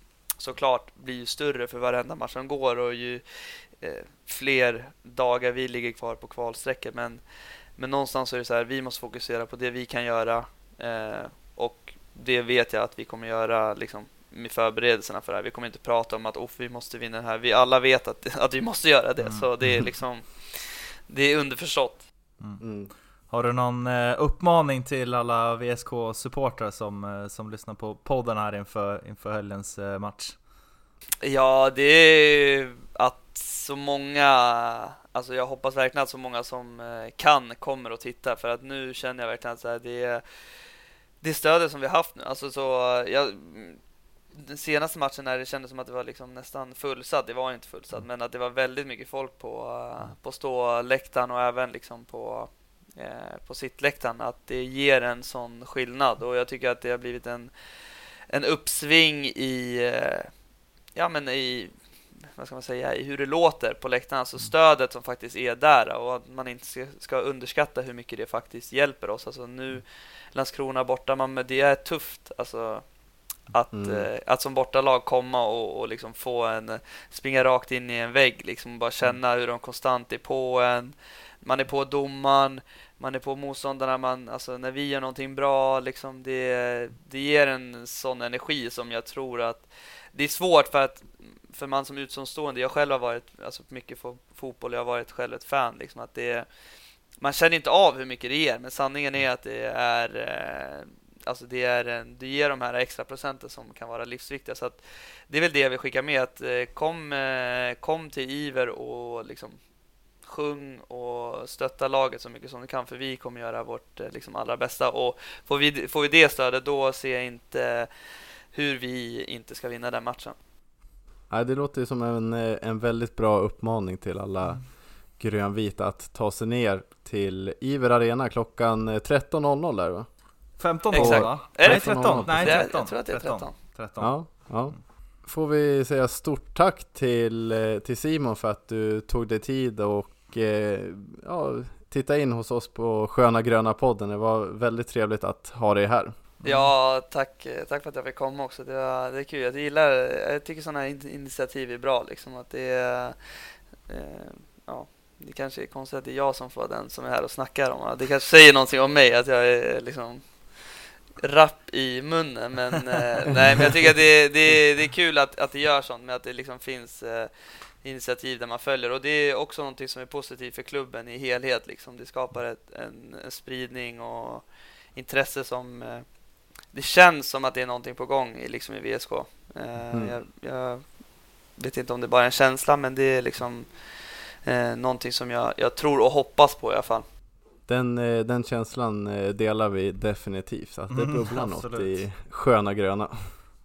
såklart blir ju större för varenda match som går och ju eh, fler dagar vi ligger kvar på kvalsträcket. Men, men någonstans är det så här, vi måste fokusera på det vi kan göra eh, och det vet jag att vi kommer göra liksom, med förberedelserna för det här. Vi kommer inte prata om att oh, vi måste vinna det här. Vi alla vet att, att vi måste göra det, mm. så det är liksom det är underförstått. Mm. Mm. Har du någon eh, uppmaning till alla VSK-supportrar som, eh, som lyssnar på podden här inför, inför helgens eh, match? Ja, det är att så många, alltså jag hoppas verkligen att så många som kan kommer och titta för att nu känner jag verkligen att det är det stödet som vi har haft nu, alltså så jag, den senaste matchen när det kändes som att det var liksom nästan fullsatt, det var inte fullsatt, men att det var väldigt mycket folk på, eh, på ståläktaren och även liksom på Eh, på sittläktaren att det ger en sån skillnad och jag tycker att det har blivit en, en uppsving i eh, ja men i vad ska man säga, i hur det låter på läktaren, alltså stödet som faktiskt är där och att man inte ska, ska underskatta hur mycket det faktiskt hjälper oss. Alltså nu Landskrona borta, man, det är tufft alltså att, mm. eh, att som bortalag komma och, och liksom få en springa rakt in i en vägg liksom bara känna hur de konstant är på en man är på domaren, man är på motståndarna, man, alltså när vi gör någonting bra, liksom det, det ger en sån energi som jag tror att det är svårt för att för man som utomstående, jag själv har varit alltså mycket för fotboll, jag har varit själv ett fan liksom att det man känner inte av hur mycket det ger, men sanningen är att det är eh, alltså det, är en, det ger de här extra procenten som kan vara livsviktiga. Så att det är väl det jag vill skicka med. Att eh, kom, eh, kom till Iver och liksom sjung och stötta laget så mycket som du kan för vi kommer göra vårt eh, liksom, allra bästa. Och får vi, får vi det stödet då ser jag inte hur vi inte ska vinna den matchen. Nej, det låter som en, en väldigt bra uppmaning till alla mm. grönvita att ta sig ner till Iver Arena klockan 13.00 där va? 15 Exakt. va? Är det 13? Nej, 13. Jag tror att det är 13. 13. Ja, ja. Får vi säga stort tack till, eh, till Simon för att du tog dig tid och eh, ja, titta in hos oss på Sköna Gröna podden. Det var väldigt trevligt att ha dig här. Ja, tack, tack för att jag fick komma också. Det, var, det är kul. Jag gillar, jag tycker sådana initiativ är bra liksom. Att det är, eh, ja, det kanske är konstigt att det är jag som får den som är här och snackar om det. kanske säger någonting om mig, att jag är liksom rapp i munnen. Men, eh, nej, men jag tycker att det, det, det är kul att, att det gör sånt, med att det liksom finns eh, initiativ där man följer. Och det är också någonting som är positivt för klubben i helhet. Liksom. Det skapar ett, en, en spridning och intresse som eh, det känns som att det är någonting på gång i, liksom i VSK. Eh, mm. Jag, jag, vet inte om det bara är en känsla, men det är liksom eh, någonting som jag, jag tror och hoppas på i alla fall. Den, eh, den känslan eh, delar vi definitivt, att det mm, bubblar mm, något i sköna gröna.